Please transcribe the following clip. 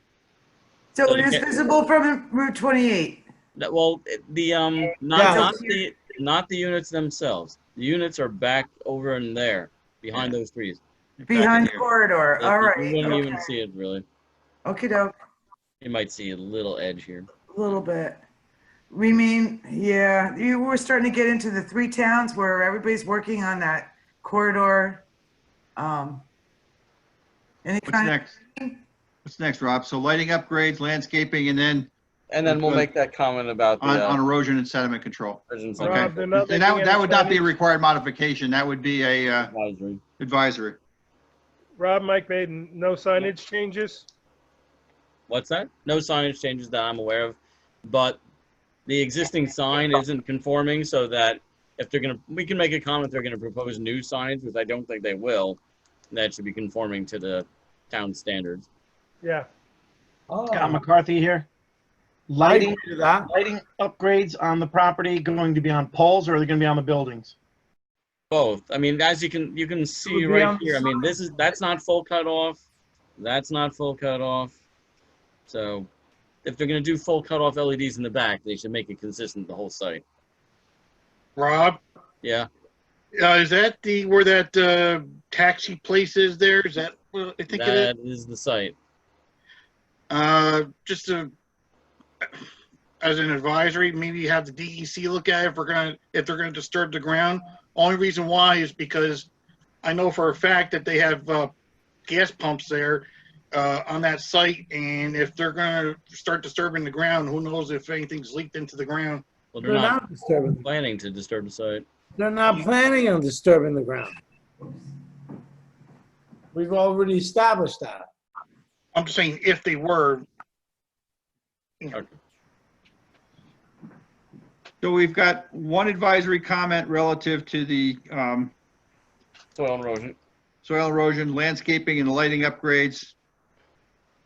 So So it you is can't- visible from Route 28. That, well, it- the, um, Yeah. not, not the, not the units themselves. The units are back over in there, behind those trees. Back in Behind the here. corridor, That all You wouldn't even right. see it really. Okay, doke, You might see a little edge here. a little bit. We mean, yeah, you were starting to get into the three towns where everybody's working on that corridor. Um Any What's kind of, next? What's next, Rob? So lighting upgrades, landscaping, and then And then we'll Okay. make that comment about the, on, on uh, erosion and sediment control. prisons and Okay. Rob, And another that, would- thing that would not be a inside- required modification. That would be a uh, advisory. advisory. Rob, Mike Baden, no signage changes? What's that? No signage changes that I'm aware of, but the existing sign isn't conforming so that if they're gonna, we can make a comment, they're gonna propose new signage, which I don't think they will. That should be conforming to the town standards. Yeah, Scott McCarthy here. Lighting, lighting upgrades on the property going to be on poles or are they going to be on the buildings? Both. I mean, as you can, you can see be on right the here, I mean, this is, that's not full cut off. That's not full cut off. So if they're gonna do full cut off LEDs in the back, they should make it consistent the whole site. Rob, Yeah, uh, is that the, where that, uh, taxi place is there? Is that, uh, I think it is, that is the site. uh, just a, as an advisory, maybe have the DEC look at it if we're gonna, if they're gonna disturb the ground. Only reason why is because I know for a fact that they have, uh, gas pumps there, uh, on that site. And if they're gonna start disturbing the ground, who knows if anything's leaked into the ground. Well, They're not disturbing, planning to disturb the site. they're not planning on disturbing the ground. We've already established that. I'm just saying if they were, So we've got one advisory comment relative to the um, Soil erosion. soil erosion, landscaping, and lighting upgrades.